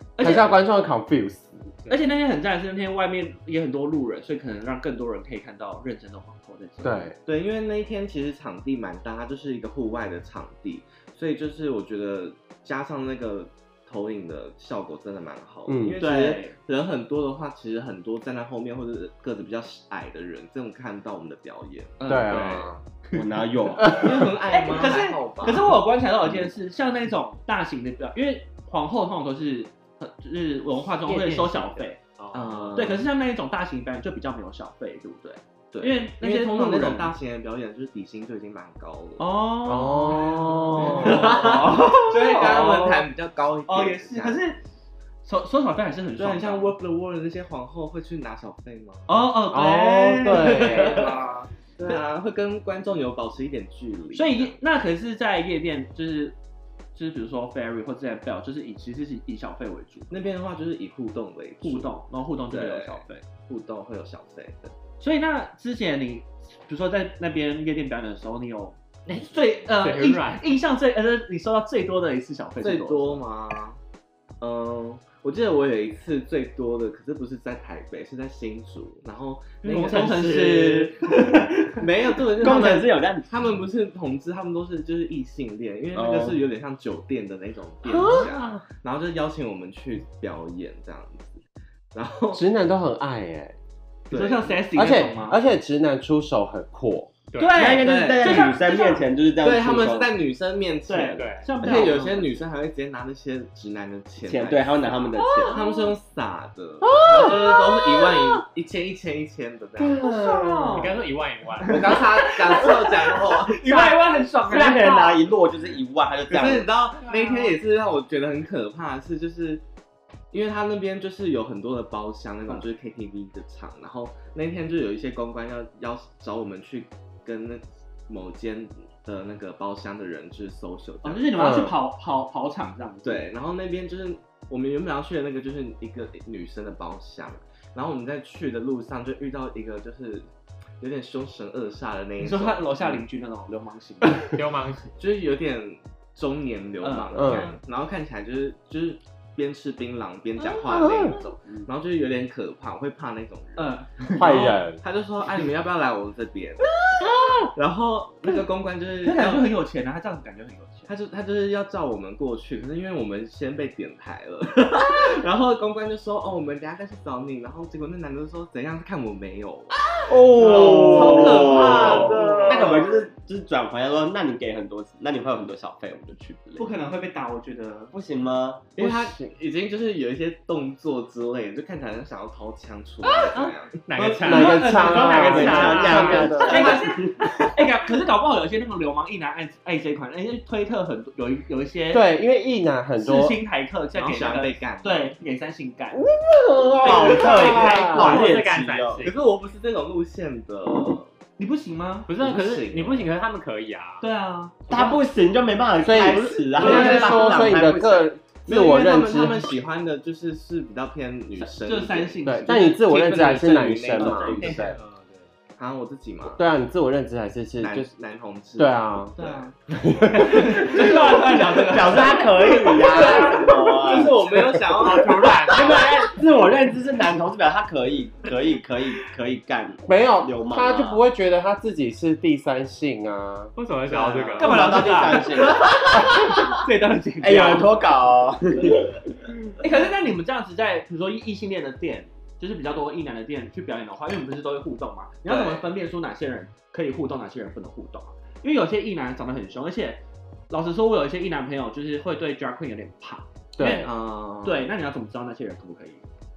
而还是且要观众 confuse。而且那天很赞的是那天外面也很多路人，所以可能让更多人可以看到认真的皇后在这里。对，对，因为那一天其实场地蛮大，它就是一个户外的场地，所以就是我觉得加上那个投影的效果真的蛮好的。嗯因为其实对人很多的话，其实很多站在后面或者是个子比较矮的人，这种看不到我们的表演，嗯对啊，我哪有？因为很哎矮吗？可是还好吧可是我有观察到一件事，像那种大型的表，因为皇后通常都是呃就是文化中会收小费，哦，嗯对。可是像那一种大型表演就比较没有小费，对不对？对，因为那些通常那路人种大型的表演，就是底薪就已经蛮高了。哦哦，所以刚刚文坛比较高一点。 哦也是，可是收收小费还是很对，爽很的，像 Work the World 那些皇后会去拿小费吗？哦哦哦，对。对，对啊，会跟观众有保持一点距离。所以那可是在夜店，就是就是比如说 Fairy 或者 Bell，就是以其实是以小费为主，那边的话就是以互动为主互，动，然后互动就会有小费。互动会有小费的。所以那之前你比如说在那边夜店表演的时候，你有最呃嘴印软印象最呃你收到最多的一次小费最是多少多啊吗？嗯，我记得我有一次最多的，可是不是在台北，是在新竹，然后那工个程师， 没有，重点是他工们程师有在，他们不是同志，他们都是就是异性恋，因为那个哦啊是有点像酒店的那种店家，然后就邀请我们去表演这样子。然后直男都很爱哎，比如说像 Sassy 而那种且吗？而且直男出手很阔，那应该就是就在像女生面前就是这样出对手，他们是在女生面前，对像而 Bell 且有些女生还会直接拿那些直男的钱钱，来哦对，还要拿他们的钱，他们是用撒的，然后就是都是一万一一千一千一千的这样。好爽哦你刚说一万一万，我 刚才讲错讲 错，一万一万很爽啊他们可能拿一摞就是一万，他就这可样是你知道那一天也是让我觉得很可怕的是，就是因为他那边就是有很多的包厢那种嗯就是 KTV 的场，然后那天就有一些公关要要找我们去跟那某间的那个包厢的人去搜 o 哦，就是你们要去跑跑跑场这样子。对，然后那边就是我们原本要去的那个，就是一个女生的包厢，然后我们在去的路上就遇到一个就是。有点凶神恶煞的那一你种嗯说，他楼下邻居那种流氓型， 流氓型，就是有点中年流氓嗯的感觉，然后看起来就是就是边吃槟榔边讲话的那一种，嗯然后就是有点可怕，我会怕那种人。嗯，坏人，他就说：“哎、你们要不要来我们这 边？”然后那个公关就是他感觉要很有钱啊，他这样感觉很有钱。他就他就是要叫我们过去，可是因为我们先被点台了， 然后公关就说：“哦，我们等一下再去找你。”然后结果那男的就说：“怎样？看我没有。哦，超可怕的那可能就是就是转回来说，那你给很多，那你会有很多小费，我们就去之类的不可能会被打，我觉得”不行吗？因为他已经就是有一些动作之类的，就看起来像想要掏枪出来这样。哪个哦 枪？哪个枪你说啊？哪个枪枪啊啊？哎，可是，哎、可是搞不好有些那种流氓一男爱爱这一款，哎、推特很多有一有一些对，因为一男很四多星台客在然后给喜那欢个被干。。对给三星干，嗯老特开老老特猎敢奇展哦示可是我不是这种路线的，你不行吗？不是啊，不可行是哦你不行，可是他们可以啊。对啊，他不行就没办法所以开始啊所。以是说，所以你的个没自有因我为他认们知他，们喜欢的就是是比较偏女生一点，就是三性对，但你自我认知还是男生嘛，对对不对？哦啊，我自己嘛，对啊，你自我认知还是是男就是男同志，对，啊，对 啊，就是我在讲这个，表示他可以呀，什么啊就是我没有想要 好突然，没有没有自我认知是男同志，表示他可以可以可以可以干。没有流，氓啊他就不会觉得他自己是第三性啊。为什么会想到这对啊个？干嘛聊到到这第个啊三性？这段剪哎，有人脱稿哦。哎、可是那你们这样子在比如说异性恋的店，就是比较多异男的店去表演的话，因为你们不是都会互动嘛？你要怎么分辨出哪些人可以互动，哪些人不能互动啊？因为有些异男长得很凶，而且老实说，我有一些异男朋友就是会对 drag queen 有点怕。对，啊，。对，那你要怎么知道那些人可不可以？